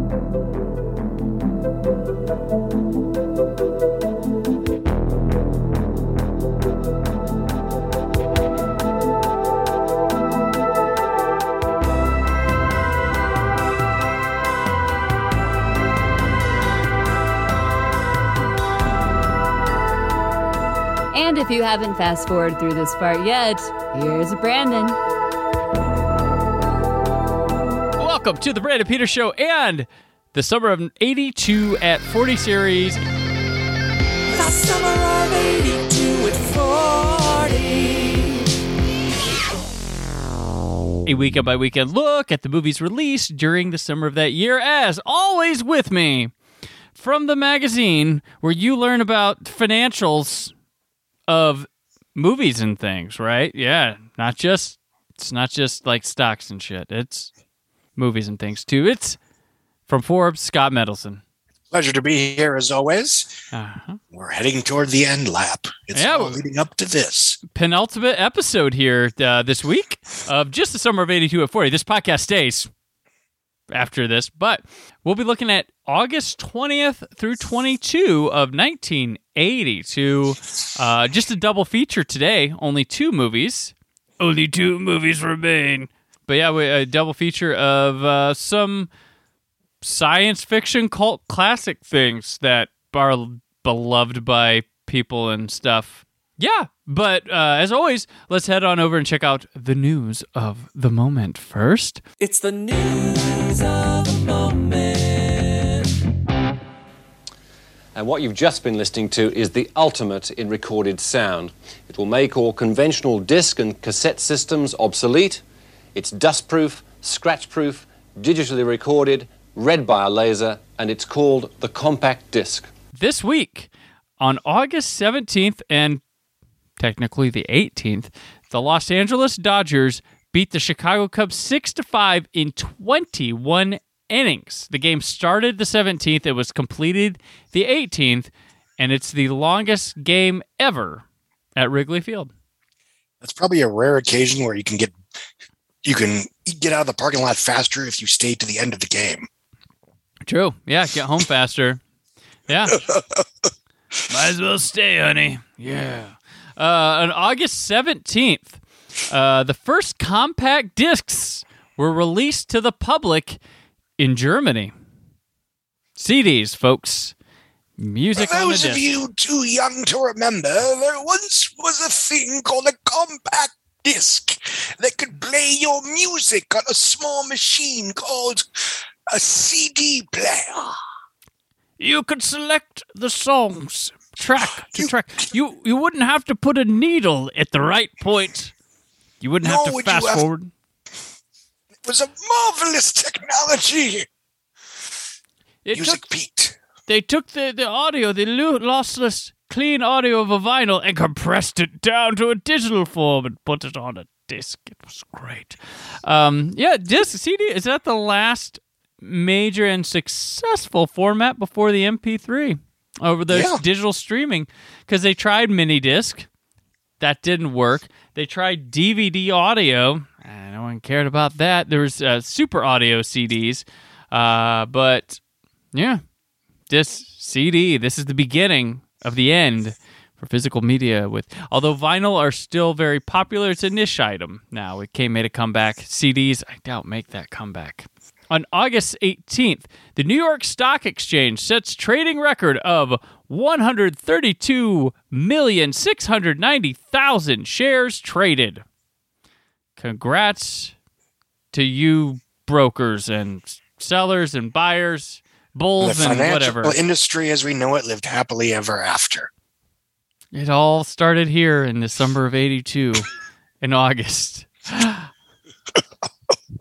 Haven't fast forwarded through this part yet, here's Brandon. Welcome to the Brandon Peters Show and the Summer of 82 at 40 series. The summer of 82 at 40. A weekend by weekend look at the movies released during the summer of that year. As always, with me from the magazine where you learn about financials of movies and things, right? Yeah, not just it's not just like stocks and shit. It's movies and things too. It's from Forbes, Scott Mendelson. Pleasure to be here as always. Uh-huh. We're heading toward the end lap. It's Yeah, all leading up to this. Penultimate episode here uh, this week of just the summer of 82 at 40. This podcast stays after this, but we'll be looking at August 20th through 22 of 1982. Uh, just a double feature today. Only two movies. Only two movies remain. But yeah, we, a double feature of uh, some science fiction cult classic things that are beloved by people and stuff. Yeah, but uh, as always, let's head on over and check out the news of the moment first. It's the news of the moment. And what you've just been listening to is the ultimate in recorded sound. It will make all conventional disc and cassette systems obsolete. It's dustproof, scratch-proof, digitally recorded, read by a laser, and it's called the compact disc. This week, on August 17th and technically the 18th, the Los Angeles Dodgers beat the Chicago Cubs 6 to 5 in 21 innings. The game started the 17th, it was completed the 18th, and it's the longest game ever at Wrigley Field. That's probably a rare occasion where you can get you can get out of the parking lot faster if you stay to the end of the game. True. Yeah, get home faster. Yeah. Might as well stay, honey. Yeah. Uh, on August 17th, uh, the first compact discs were released to the public in Germany. CDs, folks. Music For on the those of you too young to remember, there once was a thing called a compact disc that could play your music on a small machine called a CD player. you could select the songs track to track. You you wouldn't have to put a needle at the right point. You wouldn't have Nor to would you fast have- forward. It was a marvelous technology. It Music took- peaked. they took the, the audio, the lossless, clean audio of a vinyl, and compressed it down to a digital form and put it on a disc. It was great. Um, yeah, disc CD is that the last major and successful format before the MP3 over the Yeah. digital streaming because they tried mini disc. That didn't work. They tried DVD audio. Uh, no one cared about that. There was uh, super audio CDs, uh, but yeah, this CD. This is the beginning of the end for physical media. With although vinyl are still very popular, it's a niche item now. It came made a comeback. CDs, I doubt make that comeback. On August 18th, the New York Stock Exchange sets trading record of 132,690,000 shares traded. Congrats to you brokers and sellers and buyers, bulls and financial whatever. industry as we know it lived happily ever after. It all started here in the summer of 82 in August.